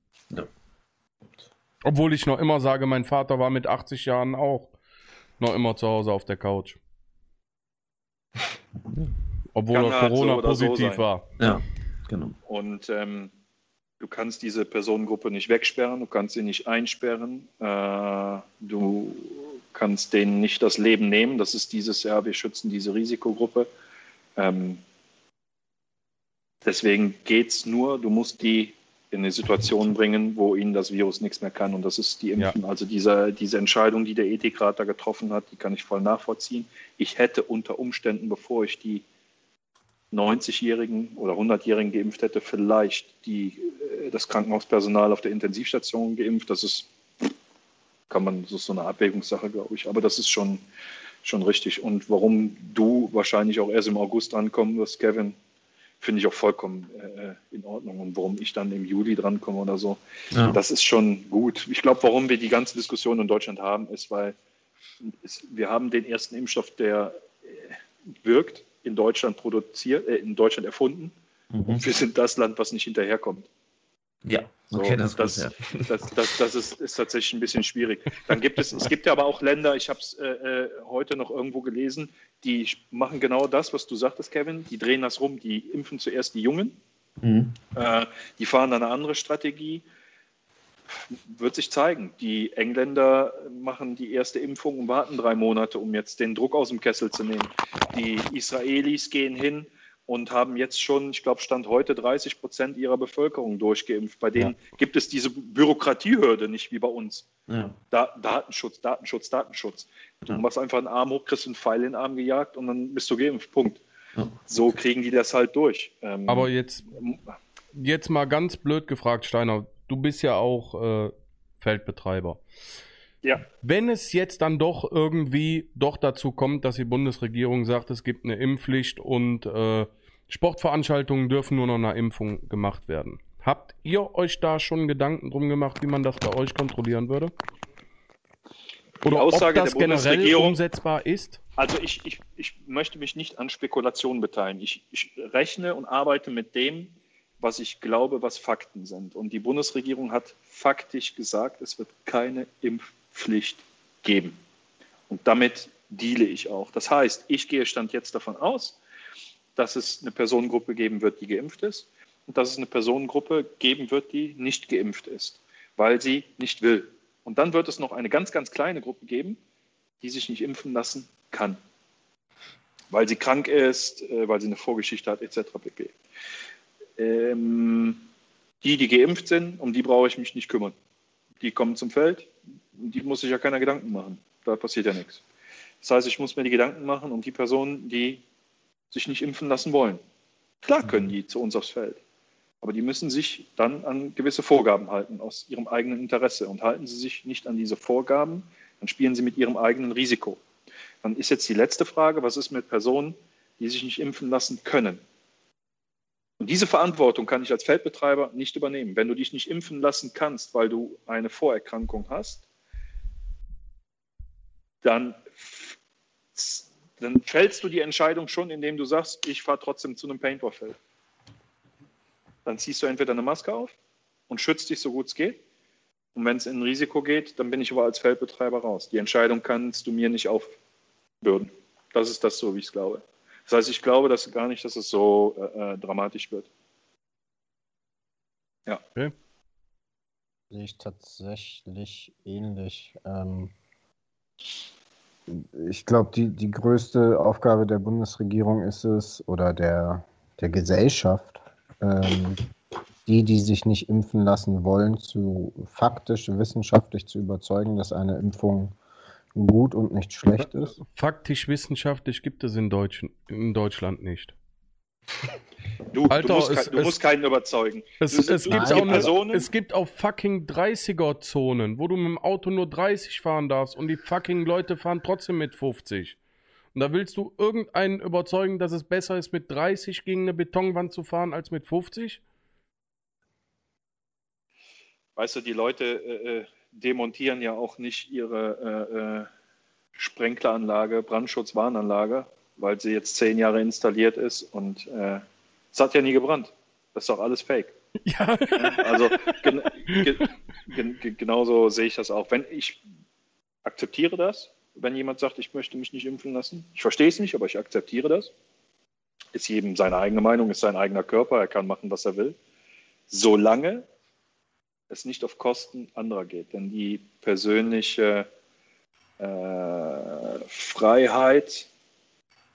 Ja. Obwohl ich noch immer sage, mein Vater war mit 80 Jahren auch noch immer zu Hause auf der Couch. Obwohl Kann er halt so Corona so positiv sein. war. Ja, genau. Und ähm, du kannst diese Personengruppe nicht wegsperren, du kannst sie nicht einsperren, äh, du kannst denen nicht das Leben nehmen. Das ist dieses Jahr, wir schützen diese Risikogruppe. Ähm, deswegen geht es nur, du musst die in eine Situation bringen, wo ihnen das Virus nichts mehr kann. Und das ist die Impfen. Also diese, diese Entscheidung, die der Ethikrat da getroffen hat, die kann ich voll nachvollziehen. Ich hätte unter Umständen, bevor ich die 90-Jährigen oder 100-Jährigen geimpft hätte, vielleicht die, äh, das Krankenhauspersonal auf der Intensivstation geimpft. Das ist, kann man, das ist so eine Abwägungssache, glaube ich. Aber das ist schon, schon richtig. Und warum du wahrscheinlich auch erst im August drankommen wirst, Kevin, finde ich auch vollkommen äh, in Ordnung. Und warum ich dann im Juli drankomme oder so, Ja. das ist schon gut. Ich glaube, warum wir die ganze Diskussion in Deutschland haben, ist, weil es, wir haben den ersten Impfstoff, der äh, wirkt, in Deutschland produziert, äh, in Deutschland erfunden. Mhm. Und wir sind das Land, was nicht hinterherkommt. Ja, So, okay, das, das, ist gut, das, das, das ist, ist tatsächlich ein bisschen schwierig. Dann gibt es, es gibt ja aber auch Länder, ich habe es äh, äh, heute noch irgendwo gelesen, die machen genau das, was du sagtest, Kevin. Die drehen das rum, die impfen zuerst die Jungen, ja. Mhm. äh, die fahren dann eine andere Strategie. Wird sich zeigen. Die Engländer machen die erste Impfung und warten drei Monate, um jetzt den Druck aus dem Kessel zu nehmen. Die Israelis gehen hin und haben jetzt schon, ich glaube, Stand heute 30 Prozent ihrer Bevölkerung durchgeimpft. Bei denen gibt es diese Bürokratiehürde nicht wie bei uns. Ja. Da, Datenschutz, Datenschutz, Datenschutz. Du Ja. machst einfach einen Arm hoch, kriegst einen Pfeil in den Arm gejagt und dann bist du geimpft. Punkt. Ja. So kriegen die das halt durch. Ähm, Aber jetzt, jetzt mal ganz blöd gefragt, Steiner, du bist ja auch äh, Feldbetreiber. Ja. Wenn es jetzt dann doch irgendwie doch dazu kommt, dass die Bundesregierung sagt, es gibt eine Impfpflicht und äh, Sportveranstaltungen dürfen nur noch nach Impfung gemacht werden. Habt ihr euch da schon Gedanken drum gemacht, wie man das bei euch kontrollieren würde? Oder Aussage ob das der generell Bundesregierung- umsetzbar ist? Also ich, ich, ich möchte mich nicht an Spekulationen beteiligen. Ich, ich rechne und arbeite mit dem, was ich glaube, was Fakten sind. Und die Bundesregierung hat faktisch gesagt, es wird keine Impfpflicht geben. Und damit deale ich auch. Das heißt, ich gehe Stand jetzt davon aus, dass es eine Personengruppe geben wird, die geimpft ist und dass es eine Personengruppe geben wird, die nicht geimpft ist, weil sie nicht will. Und dann wird es noch eine ganz, ganz kleine Gruppe geben, die sich nicht impfen lassen kann, weil sie krank ist, äh, weil sie eine Vorgeschichte hat, etc. pp. Ähm, die, die geimpft sind, um die brauche ich mich nicht kümmern. Die kommen zum Feld, die muss sich ja keiner Gedanken machen. Da passiert ja nichts. Das heißt, ich muss mir die Gedanken machen um die Personen, die sich nicht impfen lassen wollen. Klar können die zu uns aufs Feld. Aber die müssen sich dann an gewisse Vorgaben halten aus ihrem eigenen Interesse. Und halten sie sich nicht an diese Vorgaben, dann spielen sie mit ihrem eigenen Risiko. Dann ist jetzt die letzte Frage, was ist mit Personen, die sich nicht impfen lassen können? Und diese Verantwortung kann ich als Feldbetreiber nicht übernehmen. Wenn du dich nicht impfen lassen kannst, weil du eine Vorerkrankung hast, dann, dann fällst du die Entscheidung schon, indem du sagst, ich fahre trotzdem zu einem Paintballfeld. Dann ziehst du entweder eine Maske auf und schützt dich so gut es geht, Und wenn es in ein Risiko geht, dann bin ich aber als Feldbetreiber raus. Die Entscheidung kannst du mir nicht aufbürden. Das ist das so, wie ich es glaube. Das heißt, ich glaube dass gar nicht, dass es so äh, äh dramatisch wird. Ja. Okay. Sehe ich tatsächlich ähnlich. Ähm, ich glaube, die, die größte Aufgabe der Bundesregierung ist es, oder der, der Gesellschaft, ähm, die, die sich nicht impfen lassen wollen, zu faktisch, wissenschaftlich zu überzeugen, dass eine Impfung gut und nicht schlecht ist? Faktisch, wissenschaftlich gibt es in, Deutsch, in Deutschland nicht. Du, Alter, du, musst, es, du musst keinen überzeugen. Es, es, es gibt auch eine, es gibt auch fucking 30er-Zonen, wo du mit dem Auto nur 30 fahren darfst und die fucking Leute fahren trotzdem mit 50. Und da willst du irgendeinen überzeugen, dass es besser ist, mit 30 gegen eine Betonwand zu fahren, als mit 50? Weißt du, die Leute äh, äh, demontieren ja auch nicht ihre äh, äh, Sprenkleranlage, Brandschutzwarnanlage, weil sie jetzt zehn Jahre installiert ist und äh, es hat ja nie gebrannt. Das ist doch alles Fake. Ja. Also gen, gen, gen, genauso sehe ich das auch. Wenn ich akzeptiere das, wenn jemand sagt, ich möchte mich nicht impfen lassen. Ich verstehe es nicht, aber ich akzeptiere das. Ist jedem seine eigene Meinung, ist sein eigener Körper, er kann machen, was er will. Solange es nicht auf Kosten anderer geht. Denn die persönliche äh, Freiheit